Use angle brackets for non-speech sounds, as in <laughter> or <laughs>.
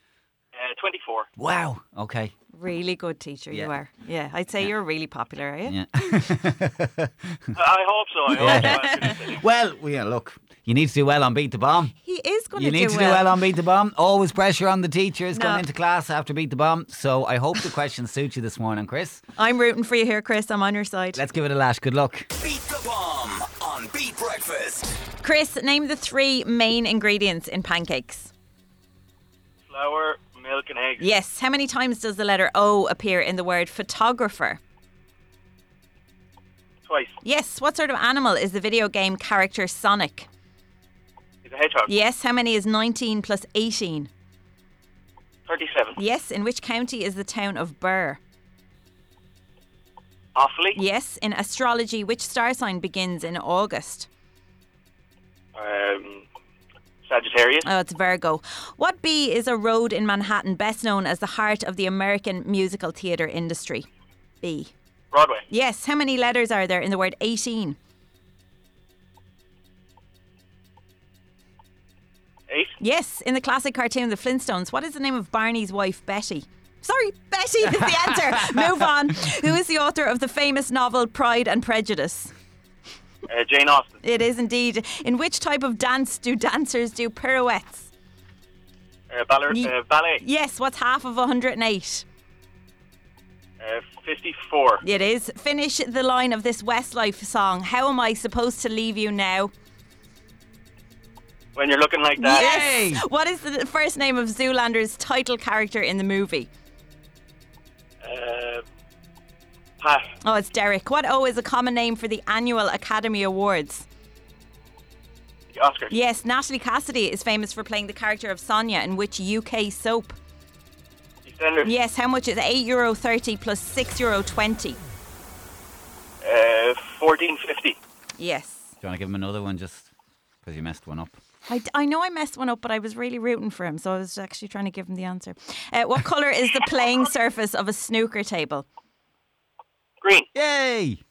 Uh, 24. Wow. Okay. Really good teacher Yeah. you are. Yeah, I'd say you're really popular, are you? Yeah. I hope so. I hope so. actually. <laughs> well, well, yeah, look, you need to do well on Beat the Bomb. He is going You do need to do well on Beat the Bomb. Always pressure on the teachers No. going into class after Beat the Bomb. So I hope the questions suit you this morning, Chris. I'm rooting for you here, Chris. I'm on your side. Let's give it a lash. Good luck. Beat the bomb on Beat Breakfast. Chris, name the three main ingredients in pancakes. Flour, milk, and eggs. Yes. How many times does the letter O appear in the word photographer? Twice. Yes. What sort of animal is the video game character Sonic? He's a hedgehog. Yes. How many is 19 plus 18? 37. Yes. In which county is the town of Burr? Awfully. Yes. In astrology, which star sign begins in August? Um, Sagittarius. Oh, it's Virgo. What B is a road in Manhattan best known as the heart of the American musical theatre industry? B. Broadway. Yes. How many letters are there in the word 18? Eight. Yes. In the classic cartoon The Flintstones, what is the name of Barney's wife, Betty? Sorry, Betty is the answer. Move on. Who is the author of the famous novel Pride and Prejudice? Uh, Jane Austen. It is indeed. In which type of dance do dancers do pirouettes? Uh, baller, Ye- uh, ballet. Yes. What's half of 108? Uh, 54. It is. Finish the line of this Westlife song. How am I supposed to leave you now? When you're looking like that. Yes. What is the first name of Zoolander's title character in the movie? Uh, pass. Oh, it's Derek. What O is a common name for the annual Academy Awards? The Oscars. Yes, Natalie Cassidy is famous for playing the character of Sonia in which UK soap? EastEnders. Yes, how much is €8.30 plus €6.20? Uh, 1450. Yes. Do you want to give him another one just because you messed one up? I, d- I know I messed one up, but I was really rooting for him, so I was actually trying to give him the answer. Uh, what colour is the playing surface of a snooker table? Green. Yay!